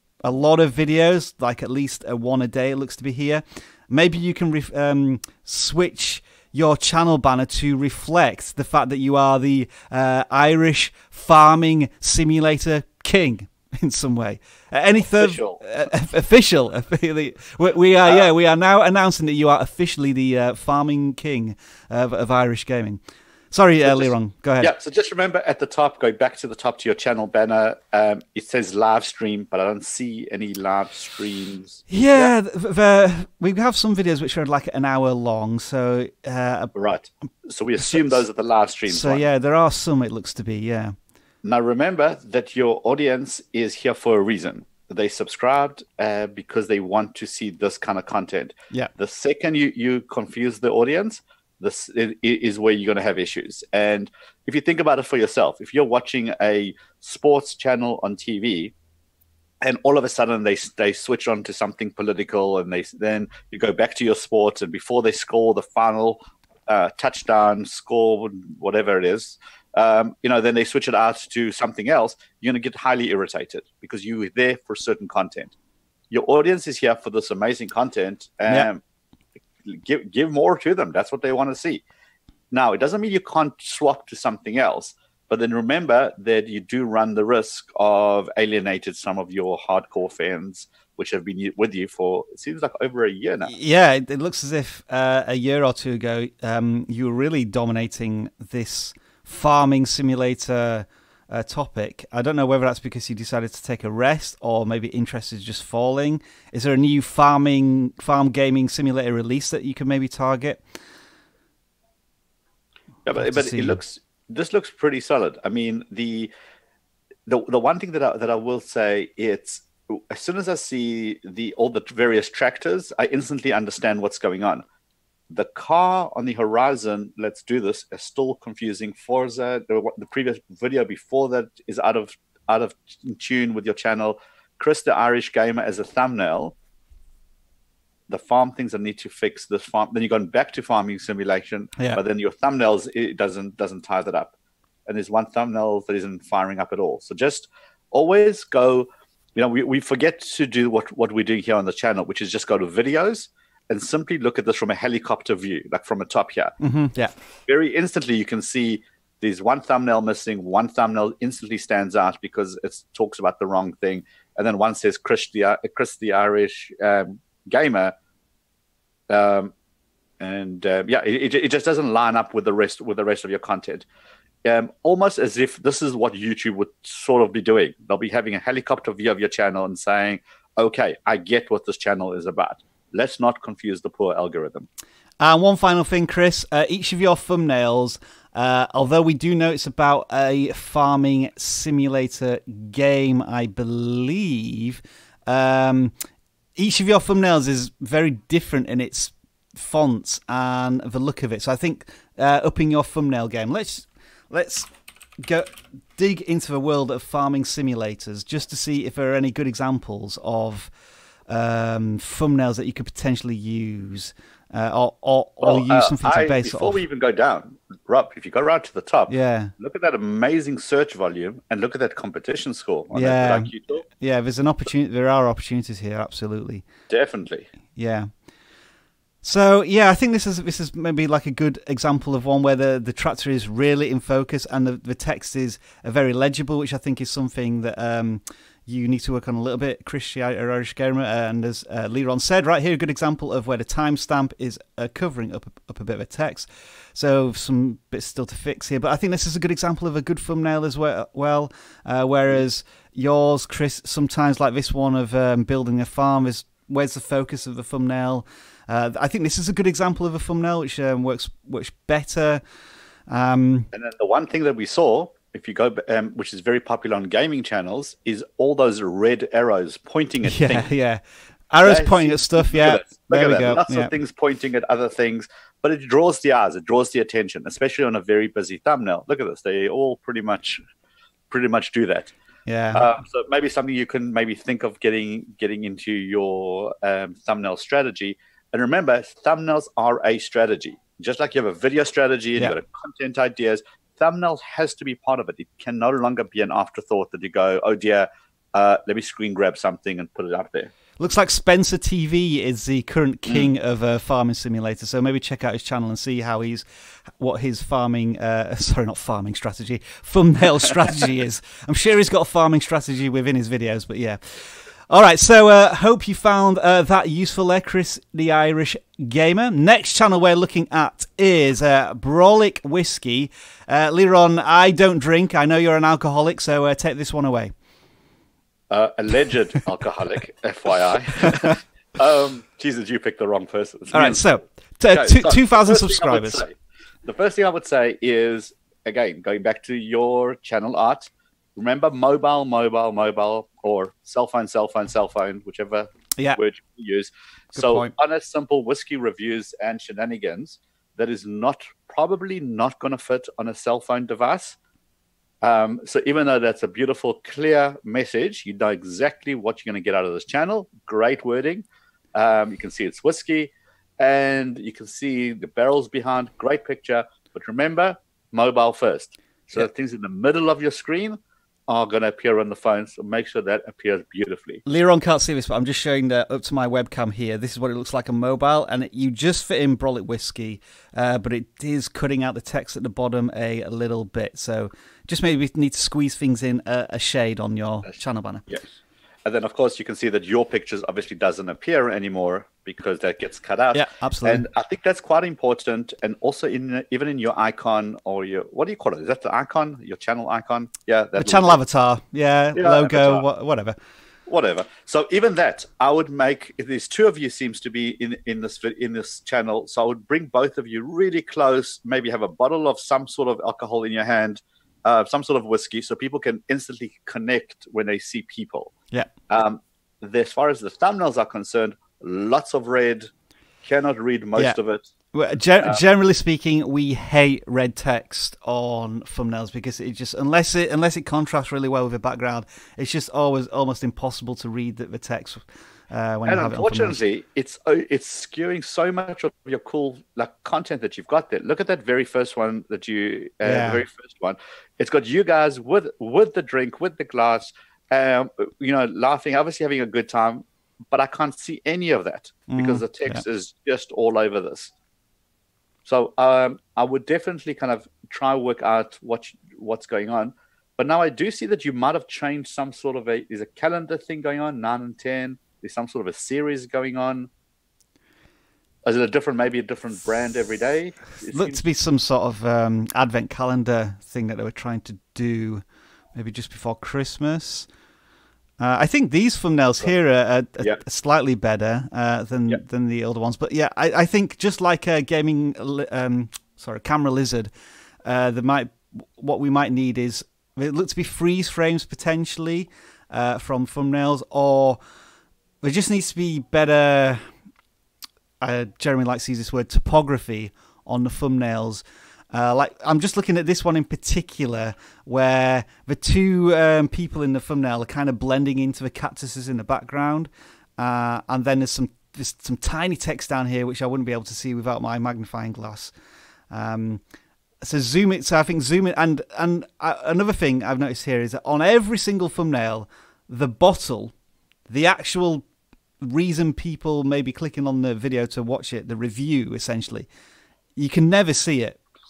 a lot of videos, like at least a one a day. It looks to be here. Maybe you can re- um, switch your channel banner to reflect the fact that you are the uh, Irish farming simulator king in some way. Uh, any third Official. uh, official? we, we are yeah. We are now announcing that you are officially the uh, farming king of, of Irish gaming. Sorry, uh, just- Liron. Go ahead. Yeah, so just remember at the top, go back to the top to your channel banner. Um, it says live stream, but I don't see any live streams. Yeah, th- the, we have some videos which are like an hour long. So, uh, Right. So we assume those are the live streams. so one. yeah, there are some. It looks to be yeah. Now remember that your audience is here for a reason. They subscribed uh, because they want to see this kind of content. Yeah. The second you, you confuse the audience, this is where you're going to have issues. And if you think about it for yourself, if you're watching a sports channel on TV, and all of a sudden they they switch on to something political, and they then you go back to your sports, and before they score the final uh, touchdown, score whatever it is, um, you know, then they switch it out to something else. You're going to get highly irritated because you were there for certain content. Your audience is here for this amazing content. Yeah. Give give more to them. That's what they want to see. Now, it doesn't mean you can't swap to something else, but then remember that you do run the risk of alienated some of your hardcore fans, which have been with you for it seems like over a year now. Yeah, it, it looks as if uh, a year or two ago um, you were really dominating this farming simulator uh, topic. I don't know whether that's because you decided to take a rest or maybe interest is just falling. Is there a new farming farm gaming simulator release that you can maybe target? Yeah, but, but see. it looks this looks pretty solid. I mean, the the the one thing that I, that I will say it's as soon as I see the all the various tractors, I instantly understand what's going on. The car on the horizon, let's do this, is still confusing. Forza, the, the previous video before that is out of out of tune with your channel. Chris the Irish Gamer as a thumbnail. The farm things I need to fix. This farm. Then you've gone back to farming simulation, Yeah. but then your thumbnails it doesn't doesn't tie that up. And there's one thumbnail that isn't firing up at all. So just always go. You know, we, we forget to do what what we do here on the channel, which is just go to videos and simply look at this from a helicopter view, like from a top here. Hmm Yeah, very instantly you can see there's one thumbnail missing one thumbnail instantly stands out because it talks about the wrong thing. And then one says chris the, chris the irish um, gamer. Um, and uh, yeah it, it just doesn't line up with the rest with the rest of your content. Um, almost as if this is what youtube would sort of be doing. They'll be having a helicopter view of your channel and saying okay i get what this channel is about let's not confuse the poor algorithm And one final thing, Chris. Uh, each of your thumbnails, uh, although we do know it's about a farming simulator game, I believe, um, each of your thumbnails is very different in its fonts and the look of it. So I think uh, upping your thumbnail game. Let's let's go dig into the world of farming simulators just to see if there are any good examples of um, thumbnails that you could potentially use, uh, or or, or Well, use uh, something to I- base before off. we even go down, Rob, if you go right to the top, Yeah, look at that amazing search volume and look at that competition score. Yeah. yeah. There's an opportunity. There are opportunities here. Absolutely. definitely. Yeah. So yeah, I think this is this is maybe like a good example of one where the, the tractor is really in focus and the, the text is uh, very legible, which I think is something that um, you need to work on a little bit. Chris the Irish uh, and as uh, Liron said, right here, a good example of where the timestamp is uh, covering up up a bit of a text. So some bits still to fix here, but I think this is a good example of a good thumbnail as well. Well, uh, whereas yours, Chris, sometimes like this one of um, building a farm is where's the focus of the thumbnail. Uh, I think this is a good example of a thumbnail which um, works works better. Um, And then the one thing that we saw, if you go, um, which is very popular on gaming channels, is all those red arrows pointing at yeah, things. yeah. Arrows Yeah, pointing at stuff. Yeah, there at we that. go. Lots Yeah. of things pointing at other things, but it draws the eyes. It draws the attention, especially on a very busy thumbnail. Look at this; they all pretty much, pretty much do that. yeah. Um, so maybe something you can maybe think of getting getting into your um, thumbnail strategy. And remember, thumbnails are a strategy. Just like you have a video strategy and Yeah. you've got a content ideas, thumbnails has to be part of it. It can no longer be an afterthought that you go, oh dear, uh, let me screen grab something and put it up there. Looks like Spencer TV is the current Mm. king of uh, farming simulator. So maybe check out his channel and see how he's what his farming uh, sorry not farming strategy thumbnail strategy is. I'm sure he's got a farming strategy within his videos, but yeah. All right, so uh, hope you found uh, that useful there, Chris, the Irish gamer. Next channel we're looking at is uh, Brolic Whiskey. Uh, Liron, I don't drink. I know you're an alcoholic, so uh, take this one away. Uh, alleged alcoholic, FYI. um, Jesus, you picked the wrong person. All right, so Okay, two- so 2,000 the first thing I would subscribers. say- the first thing I would say is again going back to your channel art. Remember mobile, mobile, mobile, or cell phone, cell phone, cell phone, whichever Yeah. word you use. Good so point. honest, simple whiskey reviews and shenanigans that is not probably not going to fit on a cell phone device. Um, so even though that's a beautiful, clear message, you know exactly what you're going to get out of this channel. Great wording. Um, you can see it's whiskey, and you can see the barrels behind. Great picture. But remember, mobile first. So Yeah. the things in the middle of your screen are going to appear on the phone. So make sure that appears beautifully. Liron can't see this, but I'm just showing the, up to my webcam here. This is what it looks like on mobile, and it, you just fit in Brolic Whiskey, uh, but it is cutting out the text at the bottom a, a little bit. So just maybe need to squeeze things in a, a shade on your channel banner. Yes. And then, of course, you can see that your pictures obviously doesn't appear anymore because that gets cut out. Yeah, absolutely. And I think that's quite important. And also, in even in your icon or your what do you call it? Is that the icon? Your channel icon? Yeah, The channel avatar, yeah, Yeah, logo, avatar. wha- whatever. whatever. So even that, I would make. There's two of you seems to be in in this in this channel, so I would bring both of you really close. Maybe have a bottle of some sort of alcohol in your hand, uh, some sort of whiskey, so people can instantly connect when they see people. Yeah. Um, the- as far as the thumbnails are concerned, lots of red. Cannot read most Yeah. of it. Well, gen- generally speaking, we hate red text on thumbnails because it just unless it unless it contrasts really well with the background, it's just always almost impossible to read the, the text uh, when and you have it unfortunately, it's uh, it's skewing so much of your cool like content that you've got there. Look at that very first one that you, uh, Yeah. very first one. It's got you guys with with the drink, with the glass, um, you know, laughing, obviously having a good time. But I can't see any of that because the text is just all over this. So um, I would definitely kind of try to work out what what's going on. But now I do see that you might have changed some sort of a there's a calendar thing going on, nine and ten. There's some sort of a series going on. Is it a different, maybe a different brand every day? It looked seems- to be some sort of um, advent calendar thing that they were trying to do, maybe just before Christmas. Uh, I think these thumbnails here are, are, are Yeah. slightly better uh, than Yeah. than the older ones, but yeah, I, I think just like a gaming, um, sorry, camera lizard, uh, there might what we might need is it looks to be freeze frames potentially uh, from thumbnails, or there just needs to be better uh, Jeremy likes to use this word topography on the thumbnails. Uh, like I'm just looking at this one in particular, where the two um, people in the thumbnail are kind of blending into the cactuses in the background, uh, and then there's some there's some tiny text down here which I wouldn't be able to see without my magnifying glass. Um, so zoom it. So I think zoom it, and and uh, another thing I've noticed here is that on every single thumbnail, the bottle, the actual reason people may be clicking on the video to watch it, the review essentially, you can never see it.